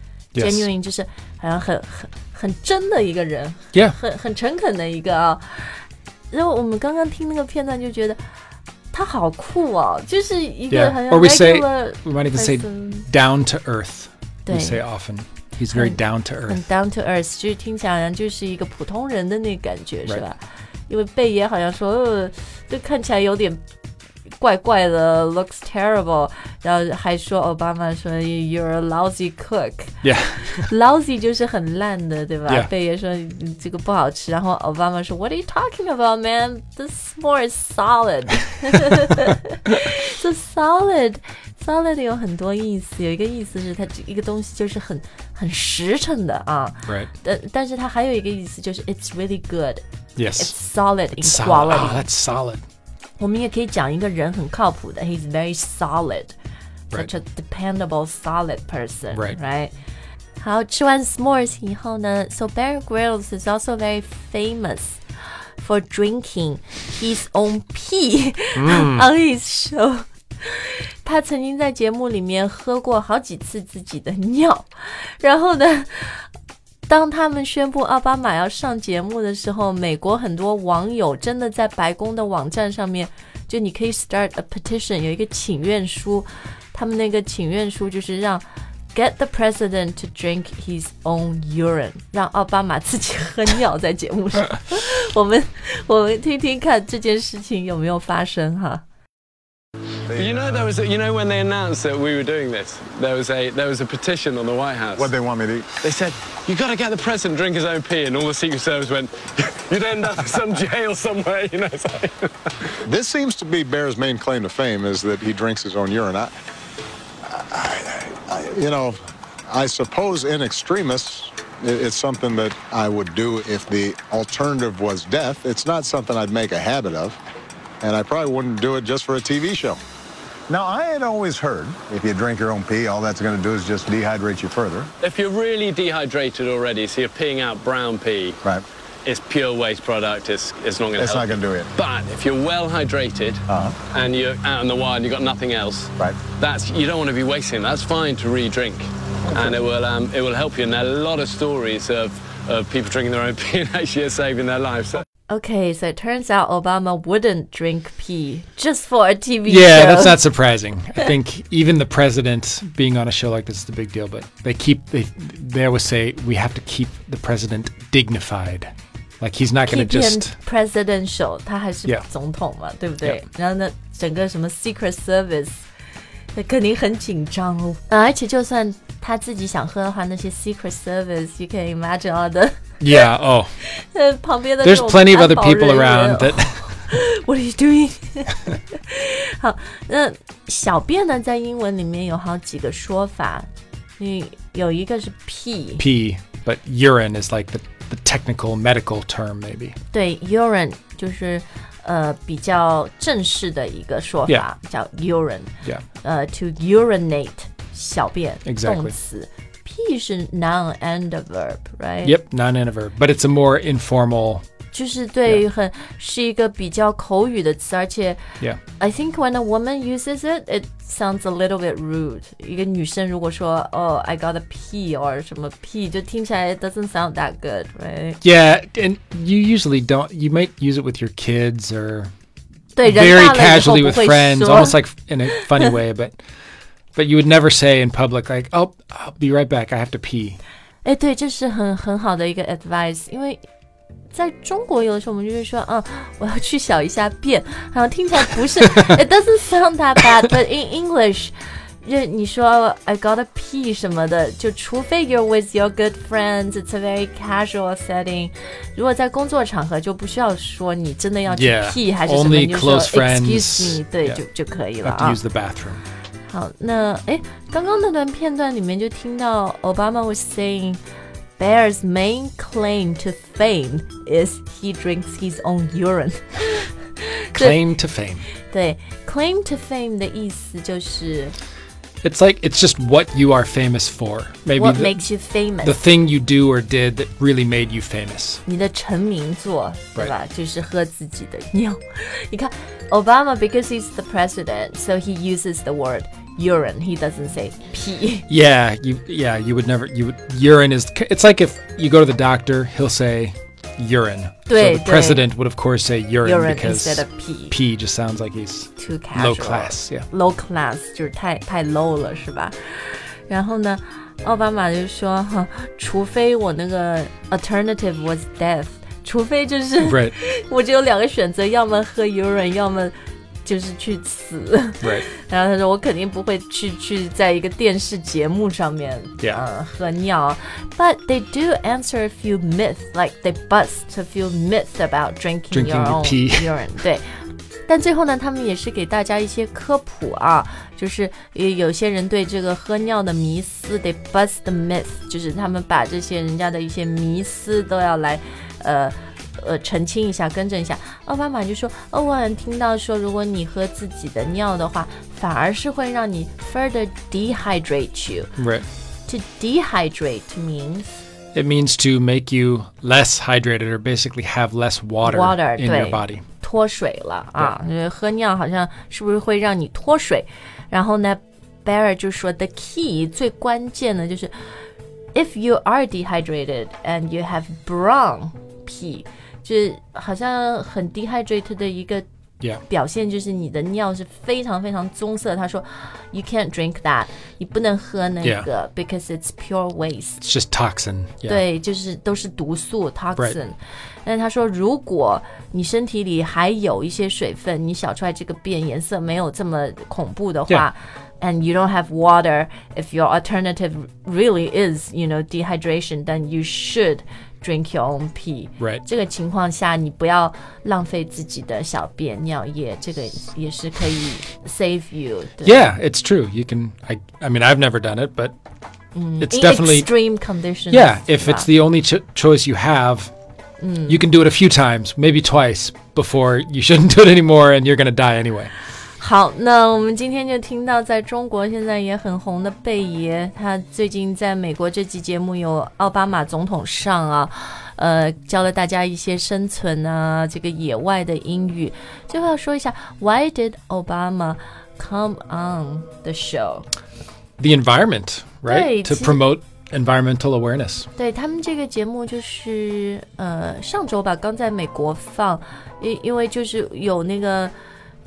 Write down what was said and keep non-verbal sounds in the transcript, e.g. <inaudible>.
Yes. genuine 就是好像很很很真的一个人， Yeah. 很很诚恳的一个啊、然后我们刚刚听那个片段就觉得他好酷哦，就是一个 Yeah. 好像 Or we say- regular We might even person say down to earth. We 对 say often. He's very down to 很 earth. down to earth，就是听起来好像就是一个普通人的那个感觉，是 Right 吧？因为贝爷好像说，呃，就看起来有点怪怪的，looks terrible，然后还说奥巴马说 you're a lousy cook，lousy <laughs> Yeah. 就是很烂的，对吧 Yeah 贝爷说你这个不好吃，然后奥巴马说 What are you talking about, man? This more is solid. <laughs> So solid, solid 有很多意思，有一个意思是它这一个东西就是很很实诚的啊。 Right. 但但是它还有一个意思就是 it's really good, it's Yes. solid in Solid. quality。 Oh, that's solid. 我们也可以讲一个人很靠谱的，he's very solid, such a dependable, solid person, Right. right? 好，吃完 s'mores 以后呢，so Bear Grylls is also very famous for drinking his own pee on his show。他曾经在节目里面喝过好几次自己的尿，然后呢，当他们宣布奥巴马要上节目的时候，美国很多网友真的在白宫的网站上面，就你可以 start a petition，有一个请愿书，他们那个请愿书就是让 get the president to drink his own urine，让奥巴马自己喝尿在节目 <laughs> 上。我们我们听听看这件事情有没有发生哈。 But you know there was a, you know when they announced that we were doing this, there was a there was a petition on the White House. What'd they want me to eat? They said, you got to get the president to drink his own pee, and all the Secret Service went, <laughs> you'd end up in some <laughs> jail somewhere, you know. It's like, <laughs> This seems to be Bear's main claim to fame is that he drinks his own urine. I, I, I, you know, I suppose in extremis, it, it's something that I would do if the alternative was death. It's not something I'd make a habit of, and I probably wouldn't do it just for a TV show. Now, I had always heard if you drink your own pee, all that's going to do is just dehydrate you further. if you're really dehydrated already, so you're peeing out brown pee, Right. it's pure waste product. It's it's not going to. It's not gonna do it. But if you're well hydrated and you're out in the wild, and you've got nothing else. Right. That's you don't want to be wasting. That's fine to re-drink, and it will um, it will help you. And there are a lot of stories of of people drinking their own <laughs> pee and actually saving their lives. So- Okay, so it turns out Obama wouldn't drink pee just for a TV Yeah, show. that's not surprising. <laughs> I think even the president being on a show like this is a big deal, but they keep they they always say we have to keep the president dignified. Like he's not going to keep him just presidential，他还是 Yeah. 总统嘛对不对然后呢，整个什么 Secret Service，那肯定很紧张哦。呃而且就算他自己想喝的话，那些 Secret Service，you can imagine all the <laughs> Yeah, oh. 呃旁边的那 There's 种 plenty of 安 other 保 people 人员 around that <laughs> What are you <laughs> doing？好，那小便呢，在英文里面有好几个说法，嗯，有一个是 pee， pee, but urine is like the, the technical medical term maybe. 对 urine 就是呃比较正式的一个说法叫 urine， Yeah. 呃 to urinate 小便 Exactly. 动词。P 是 noun and a verb，right？ Yep, non verb, but it's a more informal. 就是对于很是一个比较口语的词，而且 Yeah. I think when a woman uses it, it sounds a little bit rude. 一个女生如果说哦、I got a P or 什么 P，就听起来 it doesn't sound that good, right？ Yeah, and you usually don't. You might use it with your kids or 对，人 very 大了以后 casually 不 with 会 friends, 说 almost like <laughs> in a funny way, but but you would never say in public like, "Oh, I'll be right back. I have to pee." 哎，对，这是很很好的一个 advice，因为在中国有的时候我们就会说，嗯，我要去小一下便，好像听起来不 <laughs> 是，it doesn't sound that bad，but in English，就你说 I got a pee 什么的，就除非 you're with your good friends，it's a very casual setting，如果在工作场合就不需要说你真的要去 Yeah， pee 还是什么 only 你就说 close friends， excuse me，对 yeah 就就可以 I 了 have to 啊 use。the bathroom. 好，那诶，刚刚那段片段里面就听到 Obama was saying Bear's main claim to fame is he drinks his own urine <laughs> Claim to fame. 对。claim to fame 的意思就是 It's like it's just what you are famous for. Maybe what the, makes you famous，、 the thing you do or did that really made you famous. 你的成名作，对吧就是喝自己的尿。 <laughs> 你看 Obama because he's the president, so he uses the word urine. He doesn't say pee. Yeah, you yeah, you would never you would urine is it's like if you go to the doctor, he'll say urine. Dui, dui. so the president would of course say urine, Urine because instead of pee. P just sounds like he's too casual Low class, yeah. low class 就是太太 low 了，是吧？然后呢，奥巴马就说，哼，除非我那个 alternative was death，除非就是 right, <laughs> 我只有两个选择，要么喝 urine，要么就是去死。 right. <laughs> 然后他说我肯定不会去去在一个电视节目上面 Yeah. 呃喝尿，but they do answer a few myths like they bust a few myths about drinking, Drinking your own pee. urine 对。但最后呢，他们也是给大家一些科普啊，就是呃有些人对这个喝尿的迷思，they bust the myth，就是他们把这些人家的一些迷思都要来，呃。呃，澄清一下，更正一下。奥巴马就说：“哦，我好像听到说，如果你喝自己的尿的话，反而是会让你 further dehydrate you。 Right. To dehydrate means It means to make you less hydrated or basically have less water, water， in your 对 body. 脱水了啊，因为喝尿好像是不是会让你脱水？然后呢，Bear 就说 the key 最关键的就是 if you are dehydrated and you have brown pee，就是好像很 dehydrated 的一个 Yeah. 表现就是你的尿是非常非常棕色。他说，You can't drink that，你不能喝那个 because it's pure waste。 It's just toxin. Yeah. 对，就是都是毒素 toxin。但是他说，如果你身体里还有一些水分，你小出来这个便颜色没有这么恐怖的话。And you don't have water. If your alternative really is, you know, dehydration, then you should drink your own pee. Right. 这个情况下，你不要浪费自己的小便尿液，这个也是可以 save you 的。 Yeah, it's true. You can I I mean, I've never done it, but it's In definitely extreme conditions. Yeah, if 是吧 it's the only cho- choice you have, you can do it a few times, maybe twice, before you <laughs> shouldn't do it anymore and you're going to die anyway. 好，那我们今天就听到在中国现在也很红的贝爷，他最近在美国这期节目有奥巴马总统上啊，呃，教了大家一些生存啊，这个野外的英语。最后要说一下，Why did Obama come on the show？ The environment, Right. right? To promote environmental awareness. 对他们这个节目就是呃上周吧，刚在美国放，因因为就是有那个